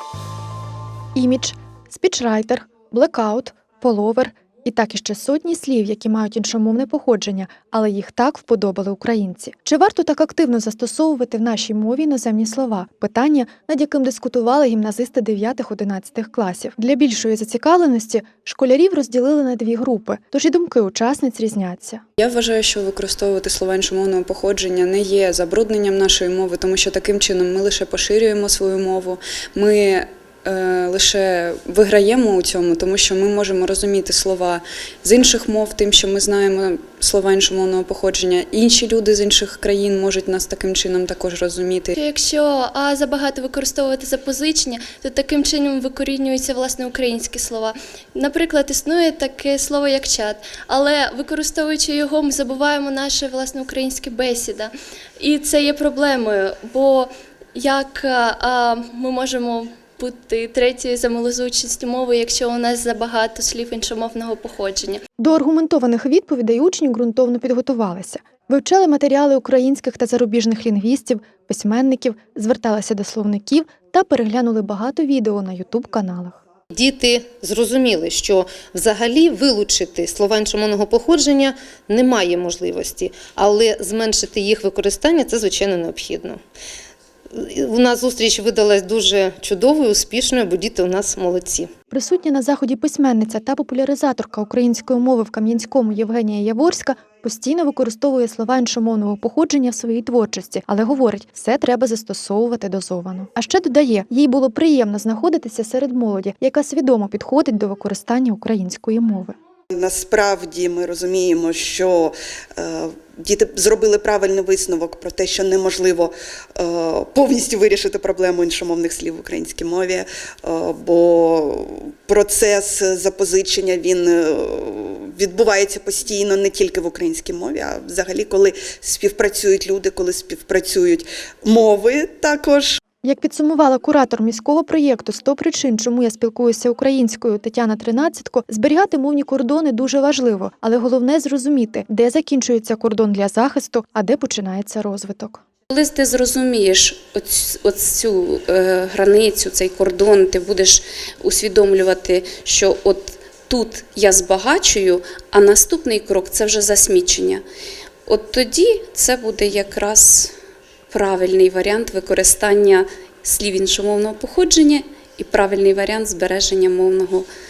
імідж, спічрайтер, блекаут, половер і так іще сотні слів, які мають іншомовне походження, але їх так вподобали українці. Чи варто так активно застосовувати в нашій мові іноземні слова? Питання, над яким дискутували гімназисти 9-11 класів. Для більшої зацікавленості школярів розділили на дві групи, тож і думки учасниць різняться. Я вважаю, що використовувати слова іншомовного походження не є забрудненням нашої мови, тому що таким чином ми лише поширюємо свою мову. Ми лише виграємо у цьому, тому що ми можемо розуміти слова з інших мов, тим, що ми знаємо слова іншомовного походження. Інші люди з інших країн можуть нас таким чином також розуміти. Якщо а, забагато використовувати запозичення, то таким чином викорінюються власне українські слова. Наприклад, існує таке слово як чат, але використовуючи його, ми забуваємо наше власне українське бесіда. І це є проблемою, бо як а, а, ми можемо бути третьою за малозвучністю мови, якщо у нас забагато слів іншомовного походження. До аргументованих відповідей учні ґрунтовно підготувалися. Вивчали матеріали українських та зарубіжних лінгвістів, письменників, зверталися до словників та переглянули багато відео на ютуб каналах. Діти зрозуміли, що взагалі вилучити слова іншомовного походження немає можливості, але зменшити їх використання це звичайно необхідно. У нас зустріч видалась дуже чудовою, успішною, бо діти у нас молодці. Присутня на заході письменниця та популяризаторка української мови в Кам'янському Євгенія Яворська постійно використовує слова іншомовного походження в своїй творчості, але говорить, все треба застосовувати дозовано. А ще додає, їй було приємно знаходитися серед молоді, яка свідомо підходить до використання української мови. Насправді ми розуміємо, що е, діти зробили правильний висновок про те, що неможливо е, повністю вирішити проблему іншомовних слів в українській мові, е, бо процес запозичення він відбувається постійно не тільки в українській мові, а взагалі, коли співпрацюють люди, коли співпрацюють мови також. Як підсумувала куратор міського проєкту «100 причин, чому я спілкуюся українською Тетяна Тринадцятко, зберігати мовні кордони дуже важливо, але головне зрозуміти, де закінчується кордон для захисту, а де починається розвиток. Коли ти зрозумієш оць- оцю е, границю, цей кордон, ти будеш усвідомлювати, що от тут я збагачую, а наступний крок це вже засмічення. От тоді це буде якраз правильний варіант використання слів іншомовного походження і правильний варіант збереження мовного